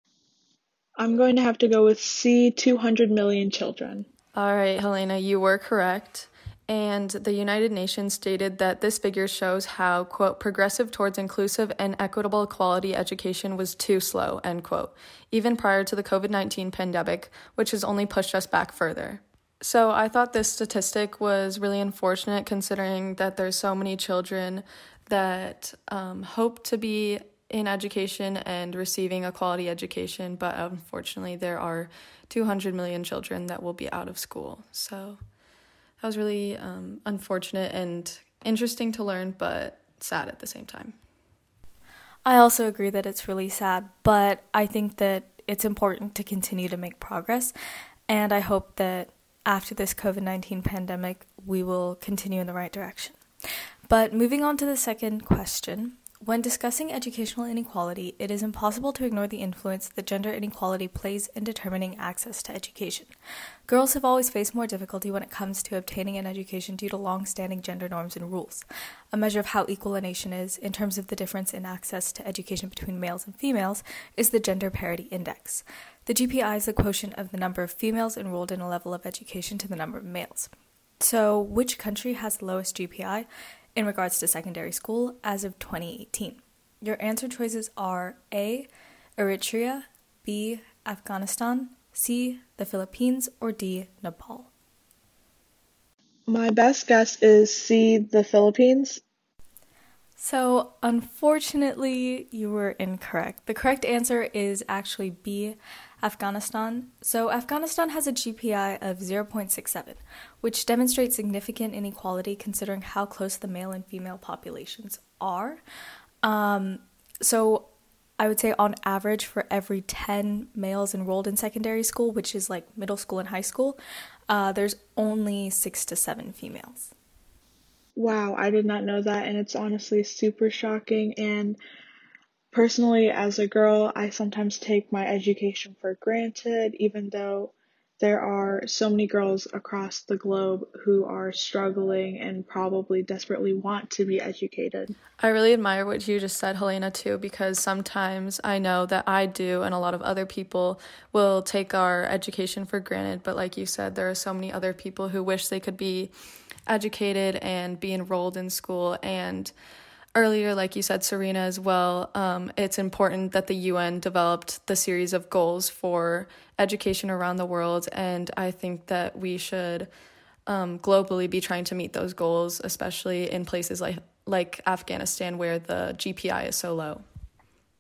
I'm going to have to go with C, 200 million children. All right, Helena, you were correct. And the United Nations stated that this figure shows how, quote, progressive towards inclusive and equitable quality education was too slow, end quote, even prior to the COVID 19 pandemic, which has only pushed us back further. So I thought this statistic was really unfortunate considering that there's so many children that um, hope to be in education and receiving a quality education, but unfortunately there are 200 million children that will be out of school. So that was really um, unfortunate and interesting to learn, but sad at the same time. I also agree that it's really sad, but I think that it's important to continue to make progress, and I hope that after this COVID 19 pandemic, we will continue in the right direction. But moving on to the second question. When discussing educational inequality, it is impossible to ignore the influence that gender inequality plays in determining access to education. Girls have always faced more difficulty when it comes to obtaining an education due to long standing gender norms and rules. A measure of how equal a nation is, in terms of the difference in access to education between males and females, is the Gender Parity Index. The GPI is the quotient of the number of females enrolled in a level of education to the number of males. So, which country has the lowest GPI in regards to secondary school as of 2018? Your answer choices are A. Eritrea, B. Afghanistan, C. The Philippines, or D. Nepal. My best guess is C. The Philippines. So, unfortunately, you were incorrect. The correct answer is actually B. Afghanistan. So, Afghanistan has a GPI of 0.67, which demonstrates significant inequality considering how close the male and female populations are. Um, so, I would say on average, for every 10 males enrolled in secondary school, which is like middle school and high school, uh, there's only six to seven females. Wow, I did not know that, and it's honestly super shocking. And personally, as a girl, I sometimes take my education for granted, even though there are so many girls across the globe who are struggling and probably desperately want to be educated. I really admire what you just said, Helena, too, because sometimes I know that I do and a lot of other people will take our education for granted. But like you said, there are so many other people who wish they could be educated and be enrolled in school. And earlier, like you said, Serena, as well, um, it's important that the UN developed the series of goals for education around the world. And I think that we should um, globally be trying to meet those goals, especially in places like, like Afghanistan, where the GPI is so low.